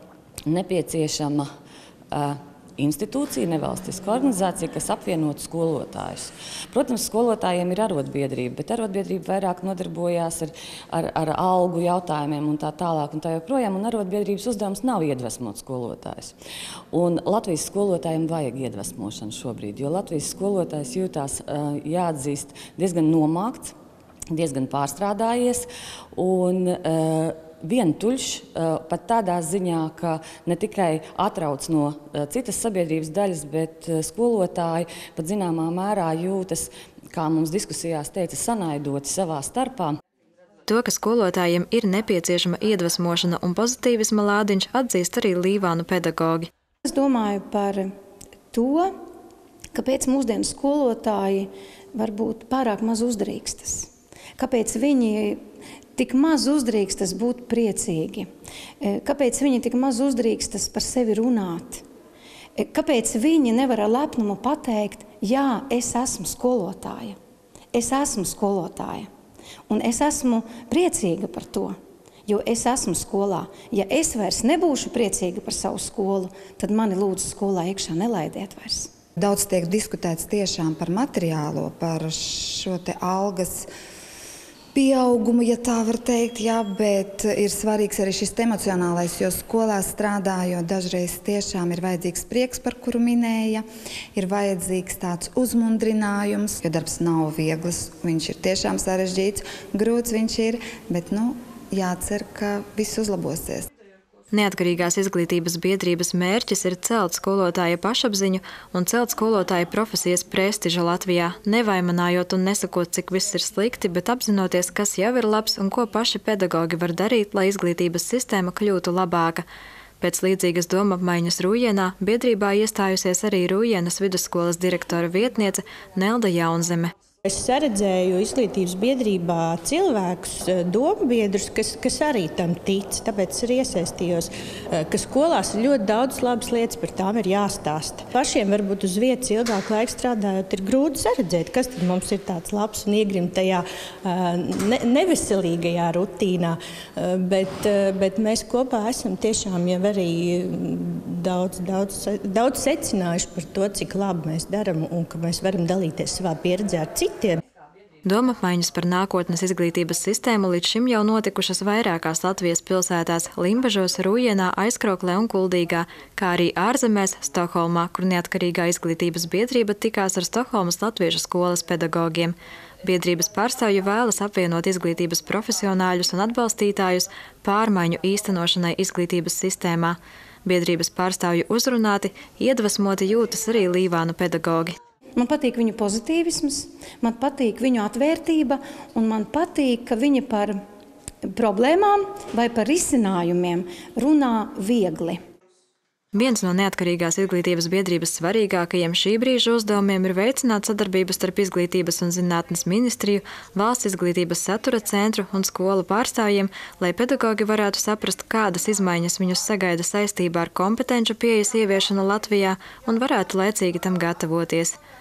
nepieciešama uh, institūcija, nevalstiska organizācija, kas apvienotu skolotājus. Protams, skolotājiem ir arotbiedrība, bet arotbiedrība vairāk nodarbojās ar, ar, ar algu jautājumiem un tā tālāk. Un tā joprojām, un arotbiedrības uzdevums nav iedvesmot skolotājus. Un Latvijas skolotājiem vajag iedvesmošanu šobrīd, jo Latvijas skolotājs jūtās jāatzīst diezgan nomākts, diezgan pārstrādājies. Un, uh, vientuļš, pat tādā ziņā, ka ne tikai atrauc no citas sabiedrības daļas, bet skolotāji pat zināmā mērā jūtas, kā mums diskusijās teica, sanaidoti savā starpā. To, ka skolotājiem ir nepieciešama iedvesmošana un pozitīvisma lādiņš, atzīst arī Līvānu pedagoģi. Es domāju par to, kāpēc mūsdienu skolotāji varbūt pārāk maz uzdrīkstas. Kāpēc viņi tik maz uzdrīkstas būt priecīgi? E, kāpēc viņi tik maz uzdrīkstas par sevi runāt? E, kāpēc viņi nevar ar lepnumu pateikt, jā, es esmu skolotāja, es esmu skolotāja, un es esmu priecīga par to, jo es esmu skolā. Ja es vairs nebūšu priecīga par savu skolu, tad mani lūdzu skolā iekšā nelaidiet vairs. Daudz tiek diskutēts tiešām par materiālo, par šo te algas pieaugumu, ja tā var teikt, jā, bet ir svarīgs arī šis emocionālais, jo skolā strādājot dažreiz tiešām ir vajadzīgs prieks, par kuru minēja, ir vajadzīgs tāds uzmundrinājums, jo darbs nav viegls, viņš ir tiešām sarežģīts, grūts viņš ir, bet nu, jācer, ka viss uzlabosies. Neatkarīgās izglītības biedrības mērķis ir celt skolotāja pašapziņu un celt skolotāja profesijas prestižu Latvijā, nevaimanājot un nesakot, cik viss ir slikti, bet apzinoties, kas jau ir labs un ko paši pedagogi var darīt, lai izglītības sistēma kļūtu labāka. Pēc līdzīgas domapmaiņas Rūjienā biedrībā iestājusies arī Rūjienas vidusskolas direktora vietniece Nelda Jaunzeme. Es saredzēju izglītības biedrībā cilvēkus, eh, domu biedrus, kas, kas arī tam tic. Tāpēc es arī iesaistījos, eh, ka skolās ir ļoti daudz labas lietas, par tām ir jāstāsta. Pašiem varbūt uz vietas ilgāk laika strādājot, ir grūti saredzēt, kas mums ir tāds labs un iegrimt tajā eh, ne, neveselīgajā rutīnā. Bet, bet mēs kopā esam tiešām jau arī daudz, daudz, daudz secinājuši par to, cik labi mēs darām un ka mēs varam dalīties savā pieredzē ar citiem citiem. Domapmaiņas par nākotnes izglītības sistēmu līdz šim jau notikušas vairākās Latvijas pilsētās - Limbažos, Rūjienā, Aizkroklē un Kuldīgā, kā arī ārzemēs - Stokholmā, kur neatkarīgā izglītības biedrība tikās ar Stokholmas latviešu skolas pedagogiem. Biedrības pārstāvju vēlas apvienot izglītības profesionāļus un atbalstītājus pārmaiņu īstenošanai izglītības sistēmā. Biedrības pārstāvju uzrunāti, iedvesmoti jūtas arī Līvānu pedagogi. Man patīk viņu pozitīvisms, man patīk viņu atvērtība, un man patīk, ka viņa par problēmām vai par risinājumiem runā viegli. Viens no neatkarīgās izglītības biedrības svarīgākajiem šī brīža uzdevumiem ir veicināt sadarbību starp Izglītības un zinātnes ministriju, valsts izglītības satura centru un skolu pārstāvjiem, lai pedagogi varētu saprast, kādas izmaiņas viņus sagaida saistībā ar kompetenču pieejas ieviešanu Latvijā un varētu laicīgi tam gatavoties.